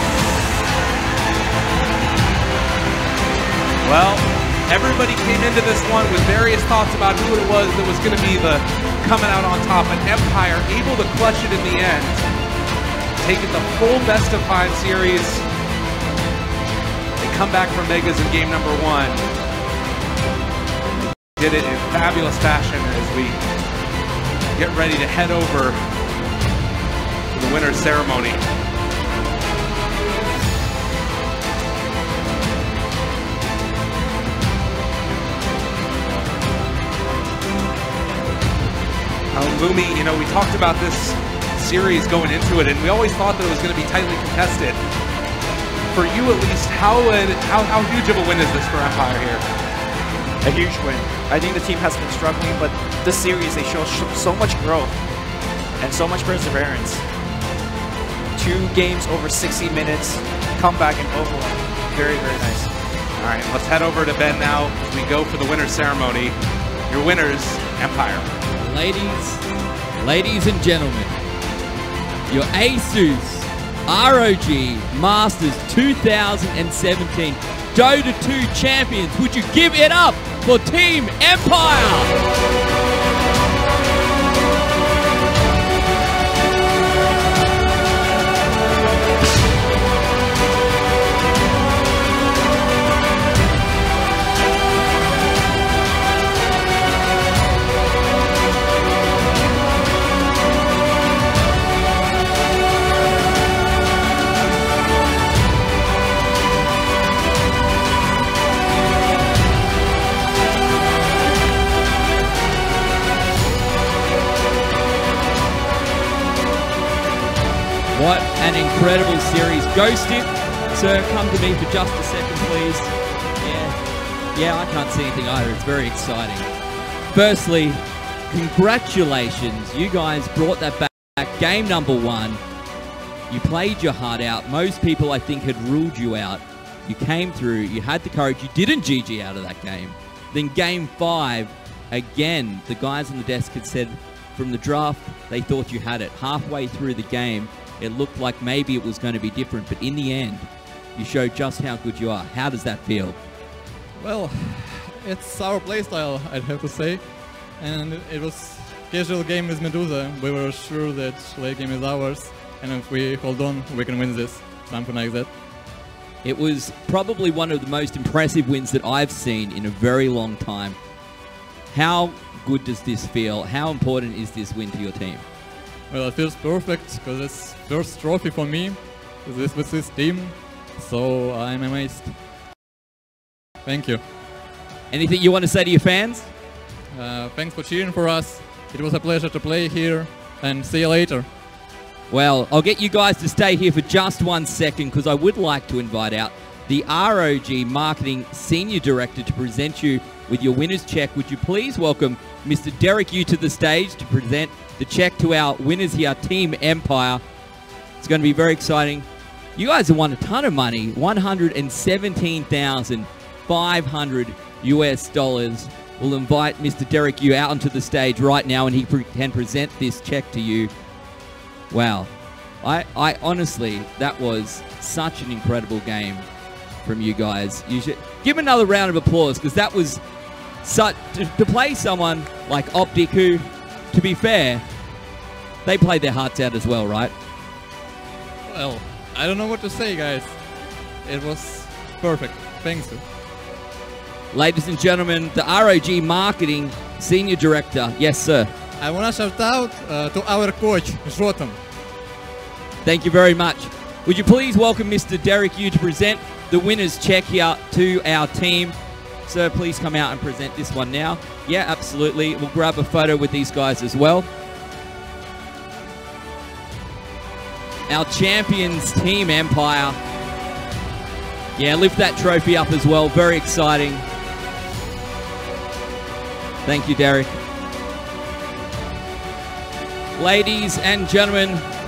Well, everybody came into this one with various thoughts about who it was that was going to be the coming out on top, and Empire able to clutch it in the end, taking the full best of five series. They come back from Megas in game number one. Did it in fabulous fashion as we get ready to head over to the winner's ceremony. Lumi, you know, we talked about this series going into it, and we always thought that it was going to be tightly contested. For you, at least, how, how how huge of a win is this for Empire here? A huge win. I think the team has been struggling, but this series they show sh- so much growth and so much perseverance. Two games over 60 minutes, comeback in overall. Very, very nice. All right, let's head over to Ben now we go for the winner's ceremony. Your winners, Empire. Ladies, ladies and gentlemen, your ASUS ROG Masters 2017 Dota 2 champions. Would you give it up for Team Empire? What an incredible series. Ghostik, sir, come to me for just a second, please. Yeah, yeah, I can't see anything either. It's very exciting. Firstly, congratulations. You guys brought that back. Game number one. You played your heart out. Most people, I think, had ruled you out. You came through. You had the courage. You didn't GG out of that game. Then game five, again, the guys on the desk had said from the draft they thought you had it. Halfway through the game, it looked like maybe it was going to be different, but in the end, you showed just how good you are. How does that feel? Well, it's our playstyle, I'd have to say. And it was casual game with Medusa. We were sure that late game is ours, and if we hold on, we can win this. Something like that. It was probably one of the most impressive wins that I've seen in a very long time. How good does this feel? How important is this win to your team? Well, it feels perfect because it's first trophy for me with this, with this team. So I'm amazed. Thank you. Anything you want to say to your fans? Uh, thanks for cheering for us. It was a pleasure to play here, and see you later. Well, I'll get you guys to stay here for just one second because I would like to invite out the ROG Marketing Senior Director to present you with your winner's check. Would you please welcome Mr. Derek Yu to the stage to present the check to our winners here, Team Empire. It's going to be very exciting. You guys have won a ton of money 117,500 US dollars. We'll invite Mr. Derek Yu out onto the stage right now and he pre- can present this check to you. Wow. I, I honestly, that was such an incredible game from you guys. You should give another round of applause because that was such to, to play someone like Optic, who, to be fair, they played their hearts out as well, right? Well, I don't know what to say, guys. It was perfect. Thanks. Ladies and gentlemen, the ROG Marketing Senior Director. Yes, sir. I want to shout out uh, to our coach, Jotam. Thank you very much. Would you please welcome Mr. Derek Yu to present the winner's check here to our team. Sir, please come out and present this one now. Yeah, absolutely. We'll grab a photo with these guys as well. Our champions team Empire. Yeah, lift that trophy up as well. Very exciting. Thank you, Derek. Ladies and gentlemen,